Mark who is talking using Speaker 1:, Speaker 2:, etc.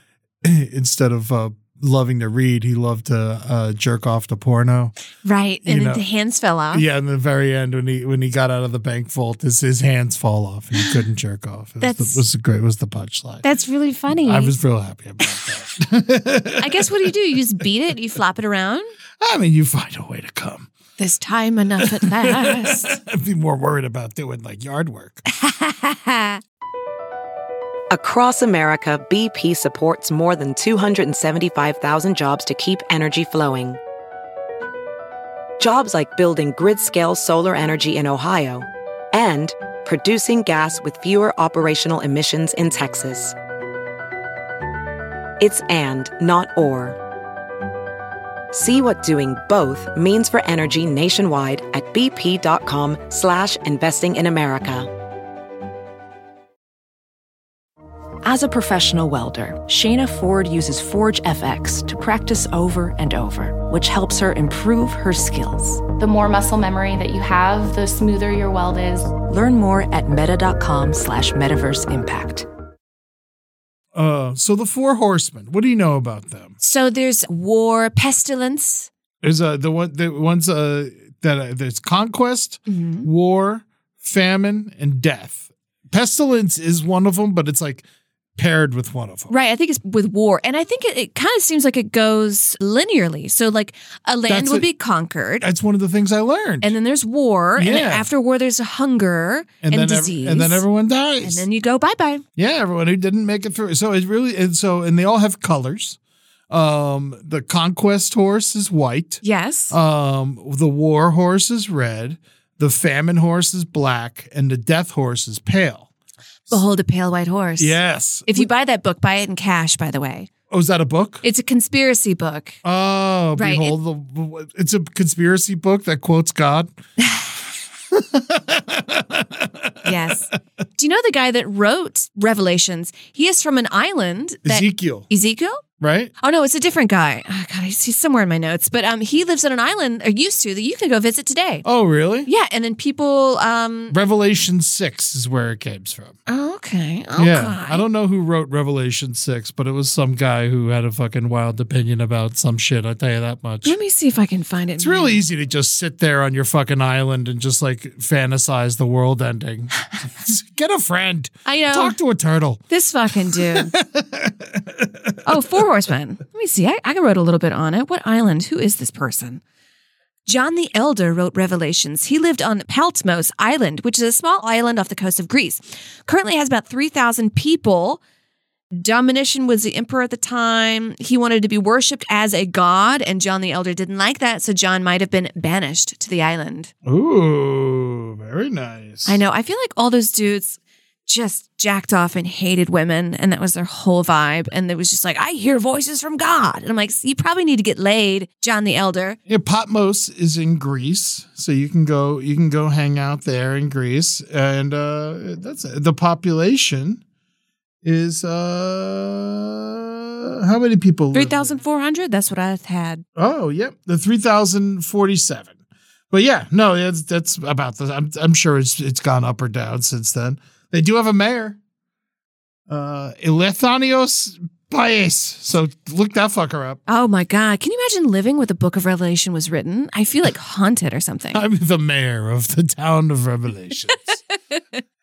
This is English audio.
Speaker 1: instead of uh, loving to read, he loved to uh, jerk off to porno.
Speaker 2: Right. And
Speaker 1: You
Speaker 2: then
Speaker 1: know.
Speaker 2: the hands fell off.
Speaker 1: Yeah, in the very end, when he when he got out of the bank vault, his his hands fall off and he couldn't jerk off. It was
Speaker 2: That's-
Speaker 1: the, was the great was the punchline.
Speaker 2: That's really funny.
Speaker 1: I was real happy about that.
Speaker 2: I guess what do you do? You just beat it, you flop it around.
Speaker 1: I mean, you find a way to come.
Speaker 2: There's time enough at last.
Speaker 1: I'd be more worried about doing like yard work.
Speaker 3: Across America, BP supports more than 275,000 jobs to keep energy flowing. Jobs like building grid scale solar energy in Ohio and producing gas with fewer operational emissions in Texas. It's and, not or. See what doing both means for energy nationwide at bp.com slash investing in America.
Speaker 4: As a professional welder, Shayna Ford uses Forge FX to practice over and over, which helps her improve her skills.
Speaker 5: The more muscle memory that you have, the smoother your weld is.
Speaker 4: Learn more at meta.com slash metaverse impact.
Speaker 1: Uh, so the four horsemen. What do you know about them?
Speaker 2: so there's war, pestilence.
Speaker 1: There's uh, the one the ones uh, that uh, there's conquest,
Speaker 2: Mm-hmm.
Speaker 1: war, famine, and death. Pestilence is one of them, but it's like paired with one of them.
Speaker 2: Right. I think it's with war. And I think it, it kind of seems like it goes linearly. So, like, a land
Speaker 1: That's
Speaker 2: would
Speaker 1: it.
Speaker 2: be conquered.
Speaker 1: That's one of the things I learned.
Speaker 2: and then there's war. And
Speaker 1: Yeah.
Speaker 2: then after war, there's hunger and,
Speaker 1: then ev-
Speaker 2: disease.
Speaker 1: and then everyone
Speaker 2: And
Speaker 1: dies.
Speaker 2: then you go bye bye.
Speaker 1: Yeah, everyone who didn't make it through. So it really and so and they all have colors. Um the conquest horse is white.
Speaker 2: Yes.
Speaker 1: Um the war horse is red, the famine horse is black, and the death horse is pale.
Speaker 2: Behold a pale white horse.
Speaker 1: Yes.
Speaker 2: If you buy that book, buy it in cash, by the way.
Speaker 1: Oh, is that a book?
Speaker 2: It's a conspiracy book.
Speaker 1: Oh,
Speaker 2: Right,
Speaker 1: behold the it's a conspiracy book that quotes God.
Speaker 2: Yes. Do you know the guy that wrote Revelations? He is from an island. That,
Speaker 1: Ezekiel,
Speaker 2: Ezekiel?
Speaker 1: right?
Speaker 2: Oh no, it's a different guy. Oh, God, he's, he's somewhere in my notes. But um, he lives on an island, or used to, that you can go visit today.
Speaker 1: Oh, really?
Speaker 2: Yeah, and then people. Um,
Speaker 1: Revelation 6 is where it came from.
Speaker 2: oh, okay. Oh,
Speaker 1: Yeah. I
Speaker 2: God.
Speaker 1: don't know who wrote Revelation 6, but it was some guy who had a fucking wild opinion about some shit. I tell you that much.
Speaker 2: Let me see if I can find it.
Speaker 1: It's really easy to just sit there on your fucking island and just like fantasize the world ending. Get a friend.
Speaker 2: I know.
Speaker 1: Talk to a turtle.
Speaker 2: This fucking dude. oh, Four Horsemen. Let me see. I, I wrote a little bit on it. What island? Who is this person? John the Elder wrote Revelations. He lived on Paltmos Island, which is a small island off the coast of Greece. Currently has about 3,000 people. Domitian was the emperor at the time. He wanted to be worshipped as a god, and John the Elder didn't like that, so John might have been banished to the island.
Speaker 1: Ooh, very nice.
Speaker 2: I know. I feel like all those dudes just jacked off and hated women, and that was their whole vibe. And it was just like, I hear voices from God, and I'm like, you probably need to get laid, John the Elder.
Speaker 1: Yeah, Patmos is in Greece, so you can go you can go hang out there in Greece, and uh, that's the population is uh, how many people? live there?
Speaker 2: Three thousand four hundred. That's what I had.
Speaker 1: Oh, yep, the three thousand forty-seven. But yeah, no, that's that's about the. I'm I'm sure it's it's gone up or down since then. They do have a mayor, uh, Elethanios Paes. So look that fucker up.
Speaker 2: Oh my God! Can you imagine living where the Book of Revelation was written? I feel like haunted or something.
Speaker 1: I'm the mayor of the town of Revelations.